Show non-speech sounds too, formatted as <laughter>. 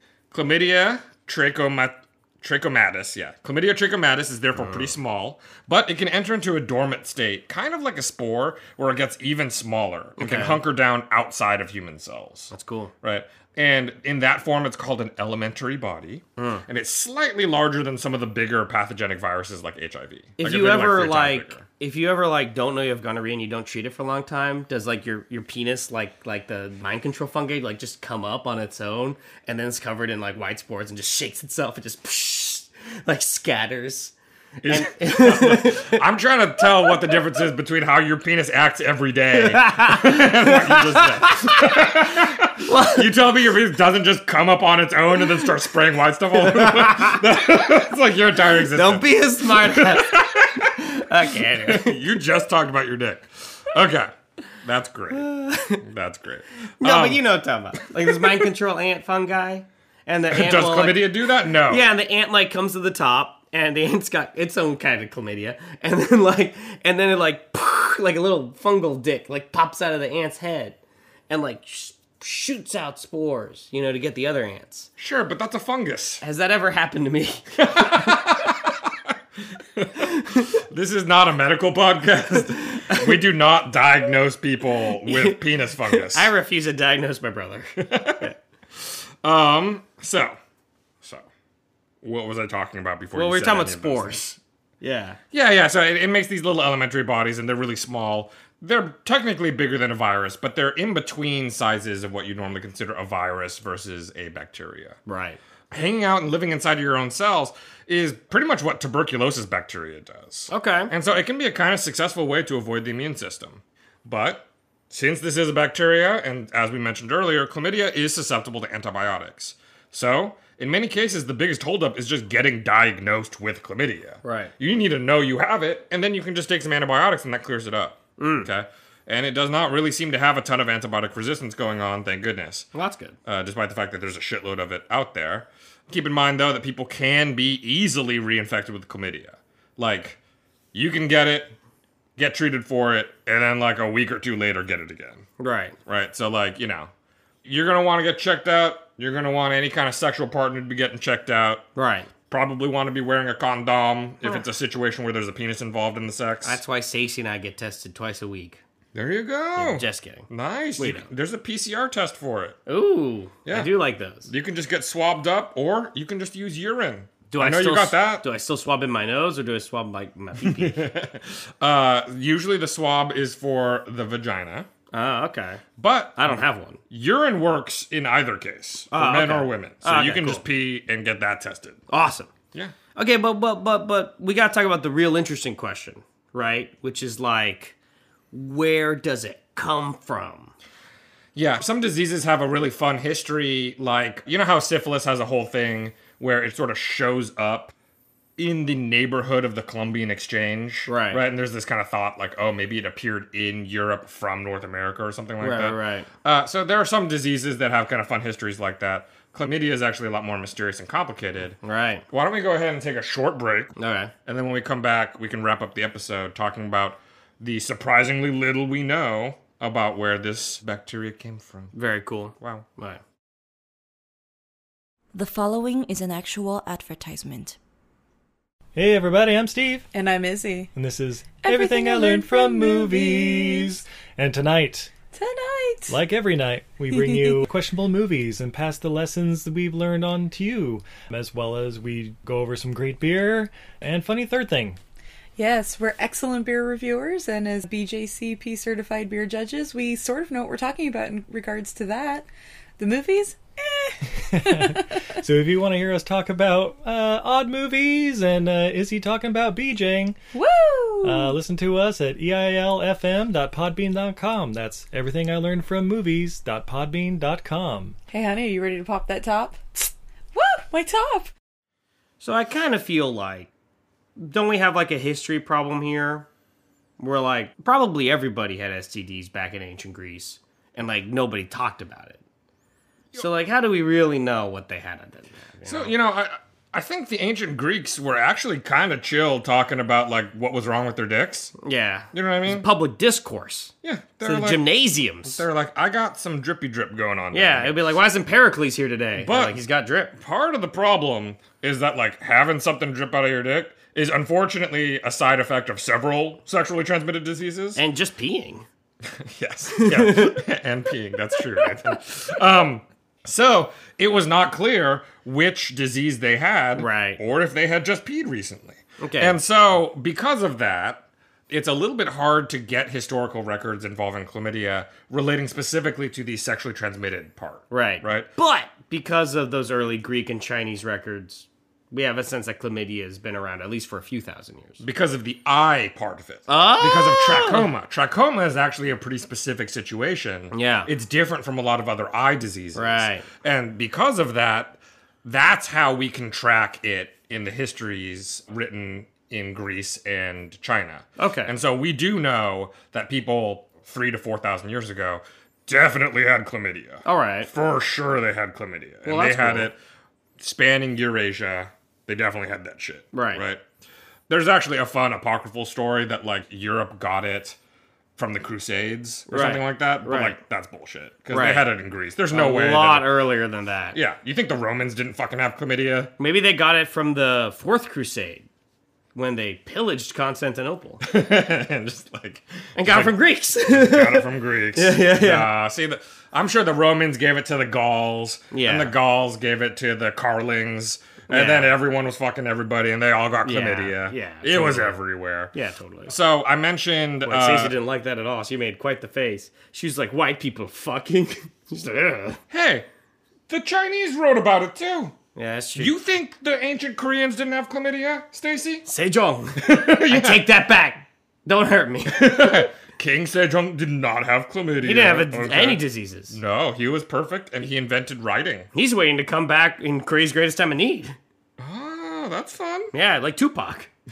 chlamydia trachomat. Trichomatis, yeah. Chlamydia trichomatis is therefore Oh. pretty small, but it can enter into a dormant state, kind of like a spore, where it gets even smaller. It can hunker down outside of human cells. that's cool. Right. And in that form, it's called an elementary body. Hmm. And it's slightly larger than some of the bigger pathogenic viruses like HIV. if Like, you they're, ever three times like bigger. if you ever like don't know you have gonorrhea and you don't treat it for a long time does like your your penis like like the mind control fungi like just come up on its own and then it's covered in like white spores and just shakes itself and just <laughs> like scatters <laughs> I'm trying to tell what the difference is between how your penis acts every day. and what you, just said. You tell me your penis doesn't just come up on its own and then start spraying white stuff all over. <laughs> it's like your entire existence. don't be a <laughs> smart ass okay anyway. <laughs> you just talked about your dick. Okay. That's great. That's great. no Um, but you know what i'm talking about like this mind control ant fungi and <laughs> the ant Does will, like- chlamydia do that? No. Yeah, and the ant like comes to the top, and the ant's got its own kind of chlamydia, and then like, and then it like, <laughs> like a little fungal dick like pops out of the ant's head, and like sh- shoots out spores, you know, to get the other ants. Sure, but that's a fungus. Has that ever happened to me? This is not a medical podcast. we do not diagnose people <laughs> with penis fungus. I refuse to diagnose my brother. <laughs> um, so, so, what was I talking about before? Well, you we were said talking about any of those things? spores. Yeah. Yeah, yeah. So it, it makes these little elementary bodies, and they're really small. They're technically bigger than a virus, but they're in between sizes of what you normally consider a virus versus a bacteria. Right. Hanging out and living inside of your own cells is pretty much what tuberculosis bacteria does. Okay. And so it can be a kind of successful way to avoid the immune system. But since this is a bacteria, and as we mentioned earlier, chlamydia is susceptible to antibiotics. So, in many cases, the biggest holdup is just getting diagnosed with chlamydia. Right. You need to know you have it, and then you can just take some antibiotics and that clears it up. Okay. And it does not really seem to have a ton of antibiotic resistance going on, thank goodness well, that's good. uh, despite the fact that there's a shitload of it out there. Keep in mind, though, that people can be easily reinfected with chlamydia. Like, you can get it, get treated for it, and then, like, a week or two later, get it again. Right. Right. So, like, you know, you're going to want to get checked out. You're going to want any kind of sexual partner to be getting checked out. Right. Probably want to be wearing a condom if it's a situation where there's a penis involved in the sex. That's why Stacey and I get tested twice a week. there you go. Just kidding. nice. Wait. You- there's a PCR test for it. Ooh. Yeah. I do like those. You can just get swabbed up, or you can just use urine. Do I, know still you got s- that? Do I still swab in my nose or do I swab my, my pee <laughs> pee? Uh, usually the swab is for the vagina, oh, okay. but I don't have one. urine works in either case for Ah, men okay. or women. So Ah, you okay, can just cool. pee and get that tested. Awesome. Yeah. Okay, but but but but we gotta talk about the real interesting question, right? Which is like, where does it come from? Yeah, some diseases have a really fun history. Like, you know how syphilis has a whole thing where it sort of shows up in the neighborhood of the Columbian Exchange. Right. Right. And there's this kind of thought, like, oh, maybe it appeared in Europe from North America or something like Right, that. right, Uh, so there are some diseases that have kind of fun histories like that. Chlamydia is actually a lot more mysterious and complicated. Right. Why don't we go ahead and take a short break? Okay. And then when we come back, we can wrap up the episode talking about the surprisingly little we know about where this bacteria came from. Very cool. Wow. Right. The following is an actual advertisement. Hey everybody, I'm Steve, And I'm Izzy. and this is Everything I Learned from Movies. And tonight, Tonight! like every night, we bring <laughs> you questionable movies and pass the lessons that we've learned on to you, as well as we go over some great beer and funny third thing. Yes, we're excellent beer reviewers, and as BJCP certified beer judges, we sort of know what we're talking about in regards to that. The movies? <laughs> Eh. So if you want to hear us talk about uh, odd movies and uh, is he talking about BJing, Woo! uh, listen to us at eilfm.podbean.com. That's everything I learned from movies.podbean.com. hey, honey, are you ready to pop that top? Woo! My top! So I kind of feel like, don't we have like a history problem here? Where like probably everybody had STDs back in ancient Greece, and like nobody talked about it. So like, how do we really know what they had? at that- So, you know, I I think the ancient Greeks were actually kind of chill talking about like what was wrong with their dicks. Yeah, You know what I mean? public discourse. Yeah. So They're the like gymnasiums. they're like I got some drippy drip going on. down yeah, here." it'd be like, why isn't Pericles here today? But- like he's got drip. Part of the problem is that like having something drip out of your dick is unfortunately a side effect of several sexually transmitted diseases. and just peeing. <laughs> Yes. Yeah. <laughs> and peeing. That's true. Nathan. Um, so it was not clear which disease they had, Right. Or if they had just peed recently. Okay. And so because of that, it's a little bit hard to get historical records involving chlamydia relating specifically to the sexually transmitted part. Right. Right. But because of those early Greek and Chinese records, we have a sense that chlamydia has been around at least for a few thousand years. Because of the eye part of it. Because of Oh! trachoma. Trachoma is actually a pretty specific situation. Yeah. It's different from a lot of other eye diseases. Right. And because of that, that's how we can track it in the histories written in Greece and China. Okay. And so we do know that people three to 4,000 years ago definitely had chlamydia. All right. For sure they had chlamydia. Well, and they that's had cool. it spanning Eurasia. They definitely had that shit. Right. Right. There's actually a fun apocryphal story that like Europe got it from the Crusades or Right. something like that. But Right. like that's bullshit because they Right. had it in Greece. There's no a way. that- lot er earlier than that. yeah, you think the Romans didn't fucking have chlamydia? <laughs> Maybe they got it from the Fourth Crusade when they pillaged <laughs> Constantinople and just like and got it from <laughs> Greeks. got it from <laughs> Greeks. yeah, yeah, yeah. see, the, I'm sure the Romans gave it to the Gauls. Yeah. And the Gauls gave it to the Carlings. And Yeah. then everyone was fucking everybody, and they all got Yeah, chlamydia. yeah, it was totally. everywhere. yeah, totally. So I mentioned Like, uh, Stacey didn't like that at all. She made quite the face. She was like, white people fucking. <laughs> She's like, Ugh. Hey, the Chinese wrote about it too. Yeah, that's true. You think the ancient Koreans didn't have chlamydia, Stacy? Sejong. <laughs> I take that back. Don't hurt me. King Sejong did not have chlamydia. He didn't have a, Okay. any diseases. No, he was perfect, and he invented writing. He's waiting to come back in Korea's greatest time of need. Oh, that's fun. Yeah, like Tupac.